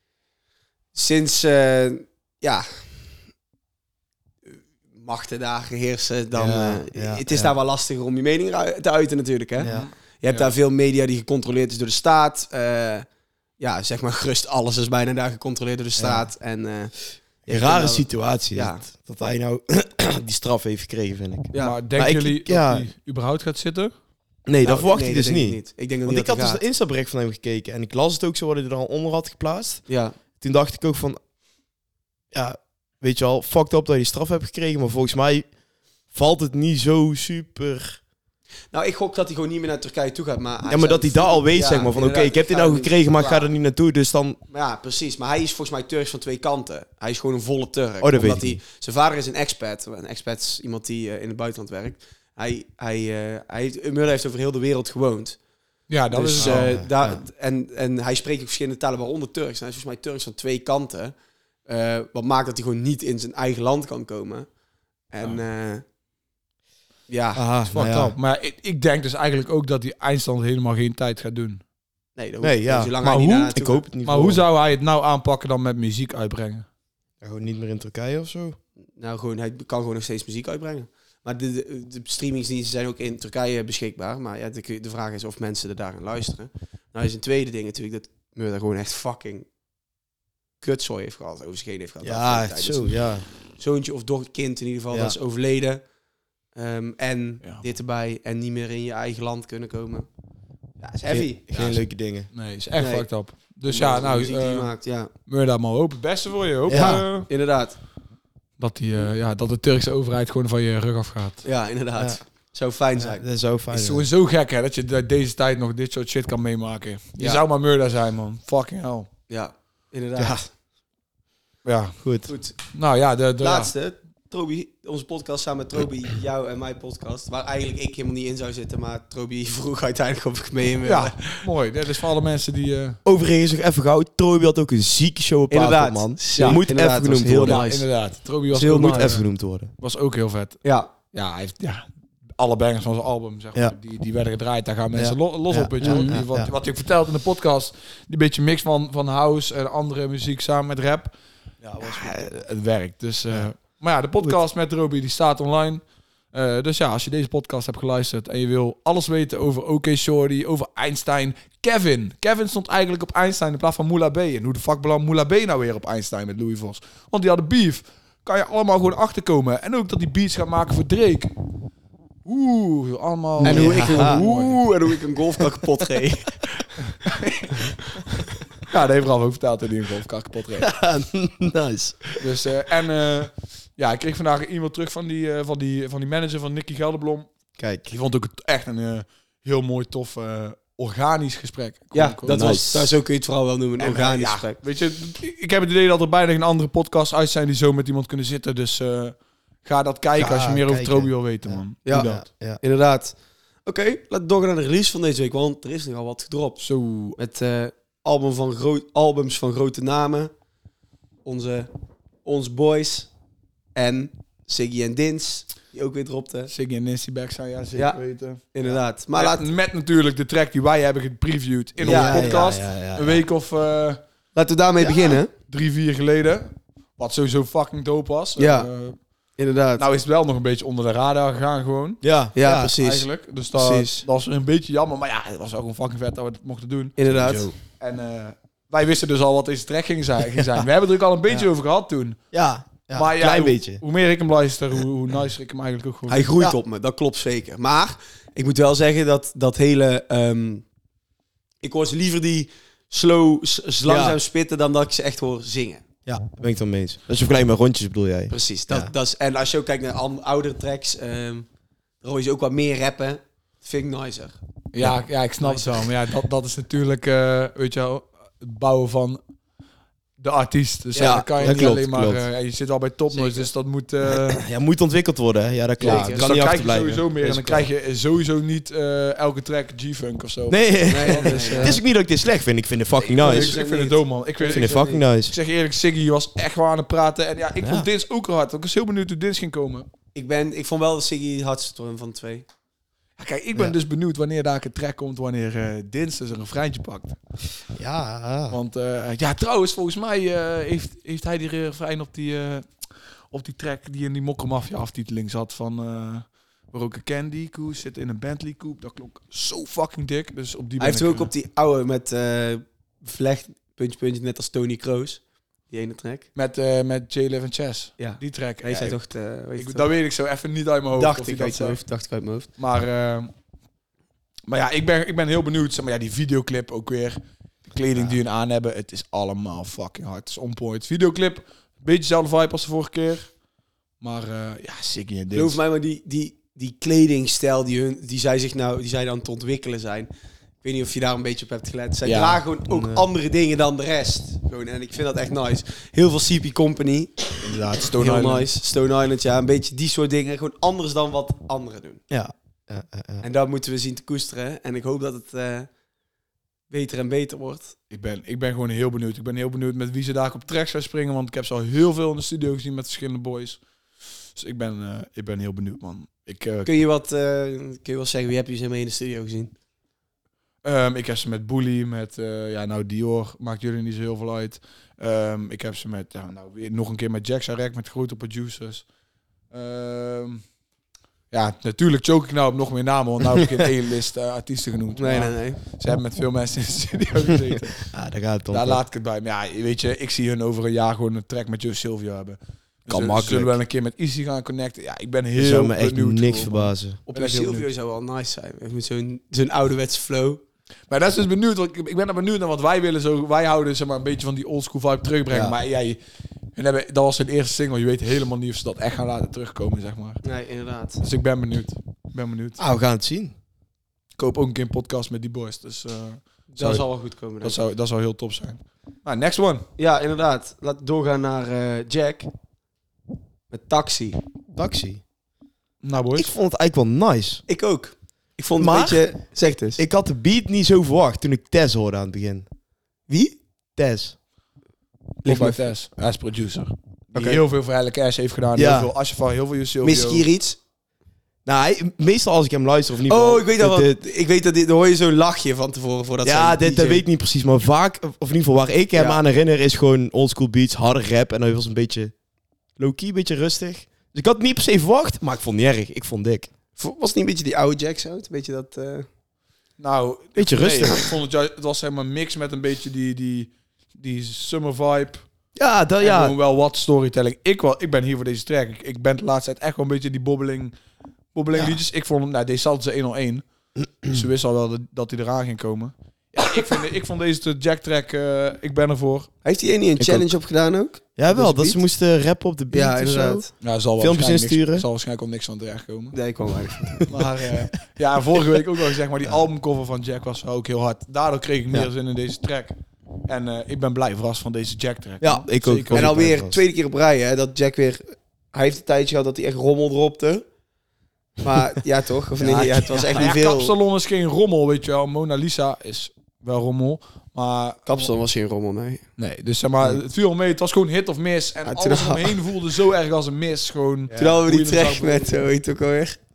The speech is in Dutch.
sinds, eh, ja, machten daar geheersen, dan, Ja, eh, ja, het is ja. daar wel lastiger om je mening ru- te uiten natuurlijk, hè. Ja. Je hebt Ja. daar veel media die gecontroleerd is door de staat. Eh, ja, zeg maar gerust, alles is bijna daar gecontroleerd door de staat. En eh, Een rare dat- situatie Ja. dat, dat hij nou die straf heeft gekregen, vind ik. ja. maar denken Maar ik- jullie ik- ja. dat die überhaupt gaat zitten? Nee, dat verwacht nou, nee, ik dus dat denk niet. Ik denk dat Want niet ik had dat dus hij de Insta-bericht van hem gekeken en ik las het ook zo wat hij er al onder had geplaatst. gaat. Ja. Toen dacht ik ook van, ja, weet je al, fucked up dat je straf hebt gekregen, maar volgens mij valt het niet zo super... Nou, ik gok dat hij gewoon niet meer naar Turkije toe gaat. Maar hij Ja, maar zei- dat hij daar al weet, Ah, Ja, zeg maar, van oké, inderdaad, ik heb dit ga nou er niet- gekregen, maar ik ga Ja. er niet naartoe, dus dan... Maar Ja, precies. Maar hij is volgens mij Turks van twee kanten. Hij is gewoon een volle Turk. Oh, dat weet omdat ik hij, niet. Zijn vader is een expat. Een expat is iemand die eh, in het buitenland werkt. Hij, hij, eh, hij heeft, Muller heeft over heel de wereld gewoond. Ja, dat dus, is... wel, eh, ja, daar, ja. En, en hij spreekt ook verschillende talen, waaronder Turks. En hij is volgens mij Turks van twee kanten. Eh, wat maakt dat hij gewoon niet in zijn eigen land kan komen. En eh, nou ja, Aha, fucked up. Maar ik, ik denk dus eigenlijk ook dat die eindstand helemaal geen tijd gaat doen. nee, dat hoeft- Nee, ja. zolang Maar hij niet hoe? daar naartoe Ik hoop het niet Maar voor hoe hem. zou hij het nou aanpakken dan met muziek uitbrengen? Ja, Gewoon niet meer in Turkije of zo? Nou, gewoon, hij kan gewoon nog steeds muziek uitbrengen. Maar de, de, de streamingsdiensten zijn ook in Turkije beschikbaar. Maar ja, de, de vraag is of mensen er daar aan luisteren. Nou is een tweede ding natuurlijk dat Murder gewoon echt fucking kutzooi heeft gehad. Over zich heen heeft gehad. Ja, Afgelopen echt tijd. zo, ja. Dus Zoontje of dochter, kind in ieder geval, Ja. dat is overleden. Ehm, en Ja. dit erbij. En niet meer in je eigen land kunnen komen. Ja, is heavy. Geen, geen Ja, leuke dingen. Nee, is echt Nee. fucked up. Dus dat ja, is de nou, muziek die hij eh maakt, ja. Murda, maar hoop het beste voor je. Hoop Ja. eh, Inderdaad. dat, die, eh, ja, dat de Turkse overheid gewoon van je rug afgaat. Ja, inderdaad. Zou fijn Ja, zijn. dat zou Ah, fijn is zijn. sowieso gek, hè? Dat je de- deze tijd nog dit soort shit kan meemaken. Je Ja. zou maar murder zijn, man. Fucking hell. Ja, inderdaad. Ja. Goed. Goed, Nou ja, de... de ja. laatste. Trobi, onze podcast samen met Trobi, jou en mijn podcast. Waar eigenlijk ik helemaal niet in zou zitten, maar Trobi vroeg uiteindelijk of ik mee in wilde. Ja, mooi. Dat is voor alle mensen die... eh, Overigens nog even gauw. Troy had ook een zieke show op Inderdaad. avond, man. Ziek. moet Inderdaad, even was genoemd heel worden. ja, nice. inderdaad. Trobi was, Ze ook moet nice. even genoemd worden. was ook heel vet. Ja, Ja, hij heeft... Ja, alle bangers van zijn album, zeg maar, Ja. die, die werden gedraaid. Daar gaan mensen Ja. lo- los Ja, op, weet je ja, wel. ja, Die- wat, ja. wat ik vertelde in de podcast, die beetje mix van, van house en andere muziek samen met rap. Ja, Ja, het werkt. Dus, eh, Maar ja, de podcast met Roby die staat online. Eh, dus ja, als je deze podcast hebt geluisterd en je wil alles weten over OK Shorty, over Einstein, Kevin. Kevin stond eigenlijk op Einstein in plaats van Moula B. En hoe de fuck belandt Moula B nou weer op Einstein met Louis Vos? Want die hadden beef. Kan je allemaal gewoon achterkomen. En ook dat die beats gaan maken voor Drake. Oeh, allemaal... En hoe Ja. ik een, oeh, en hoe ik een golfkar kapot geef. Ja, dat heeft Ralf ook verteld in ieder geval. Of kapot reed. nice. Dus, eh, en eh, ja, ik kreeg vandaag iemand terug van die, eh, van die, van die manager van Nicky Gelderblom. Kijk. Ik vond ook het echt een eh, heel mooi, tof, eh, organisch gesprek. Kon Ja, ik ook- dat Nice. was, nou, zo kun je het vooral wel noemen, een En, eh, organisch ja, gesprek. Weet je, ik heb het idee dat er bijna geen andere podcasts uit zijn die zo met iemand kunnen zitten. Dus eh, ga dat kijken Ga als je meer over kijken. Trobi wil weten, man. Ja. Doe dat. Ja. Inderdaad. Oké, laten we doorgaan naar de release van deze week, want er is nogal wat gedropt. Zo. Met eh, album van gro- albums van grote namen. Onze, ons boys. En Siggy en Dins, die ook weer dropten. Siggy en Nancy Back zijn ja zeker Ja. weten. Inderdaad. Maar Maar laten, Met natuurlijk de track die wij hebben gepreviewd in Ja, onze podcast. ja, ja, ja. Een week of... eh, laten we daarmee beginnen. drie, vier geleden. Wat sowieso fucking dope was. Ja. Eh, Inderdaad. nou is het wel nog een beetje onder de radar gegaan gewoon. Ja, ja, ja, precies. Eigenlijk. Dus dat, Precies. dat was een beetje jammer. Maar ja, het was ook gewoon fucking vet dat we dat mochten doen. Inderdaad. Zo. En eh, wij wisten dus al wat deze track ging zijn. Ging zijn. We hebben er ook al een beetje over gehad toen. Ja, ja. Maar ja, klein hoe- beetje. Hoe meer ik hem luister, hoe, hoe nicer ik hem eigenlijk ook gewoon... Hij groeit Ja. op me, dat klopt zeker. Maar ik moet wel zeggen dat dat hele... ehm, ik hoor ze liever die slow, s- s- langzaam Ja. spitten dan dat ik ze echt hoor zingen. Ja, daar ben ik dan mee eens. Dat is vergelijk met rondjes, bedoel jij? Precies. Dat, Ja. dat is, en als je ook kijkt naar am- oudere tracks, ehm dan hoor je ze ook wat meer rappen. Vind ik nicer. Ja, ja, ik snap het wel. Maar ja, dat, dat is natuurlijk, eh, weet je wel, het bouwen van de artiest. Dus Ja, ja, kan je dat niet klopt, alleen maar... klopt. eh, je zit al bij topnotes, Zeker. dus dat moet... eh, Ja, moet ontwikkeld worden. hè? Ja, dat klopt. Zeker. Kan Dus dan niet krijg je achterblijven. sowieso meer. En Dat dan is krijg je sowieso niet eh, elke track G-Funk of zo. Nee, Nee, nee, Dus, nee. eh, het is ook niet dat ik dit slecht vind. Ik vind het fucking ik, nice. vind- ik vind het niet. dood, man. Ik, Ik vind, vind ik, het fucking nice. ik zeg eerlijk, Siggy was echt wel aan het praten. En ja, ik Ja. vond Dins ook al hard. Ik was heel benieuwd hoe Dins ging komen. Ik, ben, ik vond wel dat Siggy het hardste toen van de twee. Ja, kijk, ik ben Ja. dus benieuwd wanneer daar een track komt. Wanneer eh Dins dus een refreintje pakt. Ja. Want eh, ja, trouwens, volgens mij eh, heeft, heeft hij die refrein op die, eh, op die track die in die Mokkermafia aftiteling zat van... eh we roken candy, Koes zit in een Bentley coupe. Dat klonk zo fucking dik. Dus op die Hij heeft ben er ik, ook op die oude met eh vlecht, puntje, puntje, net als Tony Kroos. Die ene track. Met, eh met J-Live en Chess. Ja. Die track. Hij Ja, zei ik- toch, eh, weet je ik- toch? dat weet ik zo even niet uit mijn hoofd. of dacht hij ik dat uit zei. mijn hoofd. Dacht ik uit mijn hoofd. Maar, eh, maar ja, ik ben, ik ben heel benieuwd. Zeg maar ja, die videoclip ook weer. De kleding Ja. die hun aan hebben. Het is allemaal fucking hard. Het is on point. Videoclip, beetje dezelfde vibe als de vorige keer. Maar eh, ja, Siggy en Geloof dit. mij, maar die, die, die kledingstijl die, hun, die, zij zich nou, die zij dan te ontwikkelen zijn. Ik weet niet of je daar een beetje op hebt gelet. Zij Ja. dragen gewoon ook Nee. andere dingen dan de rest. Gewoon, en ik vind dat echt nice. Heel veel CP Company. Inderdaad, heel Stone Island. nice. Stone Island, ja. Een beetje die soort dingen. Gewoon anders dan wat anderen doen. Ja. Ja, ja, ja. En dat moeten we zien te koesteren. En ik hoop dat het eh, beter en beter wordt. Ik ben, ik ben gewoon heel benieuwd. Ik ben heel benieuwd met wie ze daar op track zou springen. Want ik heb ze al heel veel in de studio gezien met verschillende boys. Dus ik ben, eh, ik ben heel benieuwd, man. Ik, eh, Kun je wat eh, kun je wel zeggen, wie heb je ze mee in de studio gezien? Ehm, ik heb ze met Bully, met eh, ja, nou Dior, maakt jullie niet zo heel veel uit. Ehm, ik heb ze met, ja, nou, weer nog een keer met Jack Zarek, met grote producers. Ehm, ja, natuurlijk choke ik nou op nog meer namen, want nou heb ik in één list eh, artiesten genoemd. Nee, maar nee, nee. Ze hebben met veel mensen in de studio gezeten. Ja, Ah, daar gaat het om. Daar laat ik het bij. Maar ja, weet je, ik zie hun over een jaar gewoon een track met Joe Silvio hebben. Kan Ze- makkelijk. Ze zullen wel een keer met Easy gaan connecten. Ja, ik ben Het heel zou me echt benieuwd niks gewoon, man. verbazen. Ik ben Maar echt heel Silvio benieuwd. zou wel nice zijn. Met zo'n zo'n ouderwets flow. Maar dat is dus benieuwd. Want ik, ik ben er benieuwd naar wat wij willen. Zo, wij houden zeg maar, een beetje van die oldschool vibe terugbrengen. Ja. Maar jij, En hebben, dat was hun eerste single. Je weet helemaal niet of ze dat echt gaan laten terugkomen, zeg maar. Nee, inderdaad. Dus ik ben benieuwd. Ik ben benieuwd. Ah, we gaan het zien. Ik koop ook een keer een podcast met die boys. Dus eh, Dat Zou- zal wel goed komen. denk dat, ik. zou, dat zou heel top zijn. Nou, next one. Ja, inderdaad. Laat we doorgaan naar eh, Jack. Met taxi. Taxi. Nou, boys. Ik vond het eigenlijk wel nice. Ik ook. Ik vond Maar- het een beetje... Zeg het eens. Ik had de beat niet zo verwacht toen ik Tess hoorde aan het begin. wie? Tess. Ligt bij me- Tess. Hij is producer. Die Oké. heel veel voor Helle Cash heeft gedaan. Ja. Heel veel Ashafar, heel veel Silvio. Miss Kirits? Nou, hij- meestal als ik hem luister of niet. Oh, ik weet dat wel. dit- Ik weet dat dit... Dan hoor je zo'n lachje van tevoren voordat ja, ze- dit DJ. dat weet ik niet precies. Maar vaak, of in ieder geval waar ik hem Ja. aan herinner, is gewoon oldschool beats, harde rap. En hij was een beetje low-key, een beetje rustig. Dus ik had het niet per se verwacht, maar ik vond het niet erg. Ik vond het dik. Was het niet een beetje die oude Jack sound? Een beetje dat... eh, Nou, Beetje nee, rustig. ik vond het, juist, het was helemaal mix met een beetje die, die, die summer vibe. Ja, dat, En ja. gewoon wel wat storytelling. Ik, wel, ik ben hier voor deze track. Ik, ik ben de laatste tijd echt wel een beetje die bobbeling, bobbeling liedjes. Ik vond hem, nou, deze hadden ze 101. Dus ze wisten al wel dat, dat hij eraan ging komen. Ja, ik, vind, ik vond deze Jack track, eh, ik ben ervoor. Heeft hij niet een Ik challenge op gedaan ook? ja, wel. Deze Dat beat? ze moesten rappen op de beat of zo. Ja, er zal wel Filmpjes waarschijnlijk niks- insturen. er zal waarschijnlijk ook niks van terecht komen. Nee, ik kwam eigenlijk. Maar eh, ja, en vorige week ook al gezegd, maar die albumcover van Jack was ook heel hard. Daardoor kreeg ik meer zin in deze track. En eh, ik ben blij verrast van deze Jack track. Ja, ik Zeker. ook. Was En ik blij alweer vast. tweede keer op rij, hè, dat Jack weer... Hij heeft een tijdje gehad dat hij echt rommel dropte. Maar ja, toch? Of nee, ja, het was echt Nou niet ja, veel. Kapsalon is geen rommel, weet je wel. Mona Lisa is wel rommel, maar... Kapsel was geen rommel, nee. Nee, dus zeg maar, het viel wel mee. Het was gewoon hit of miss. En Ja, toen- alles omheen voelde zo erg als een miss. Gewoon Toen hadden we Hoe die je hem track zag met, hoe heet het ook alweer?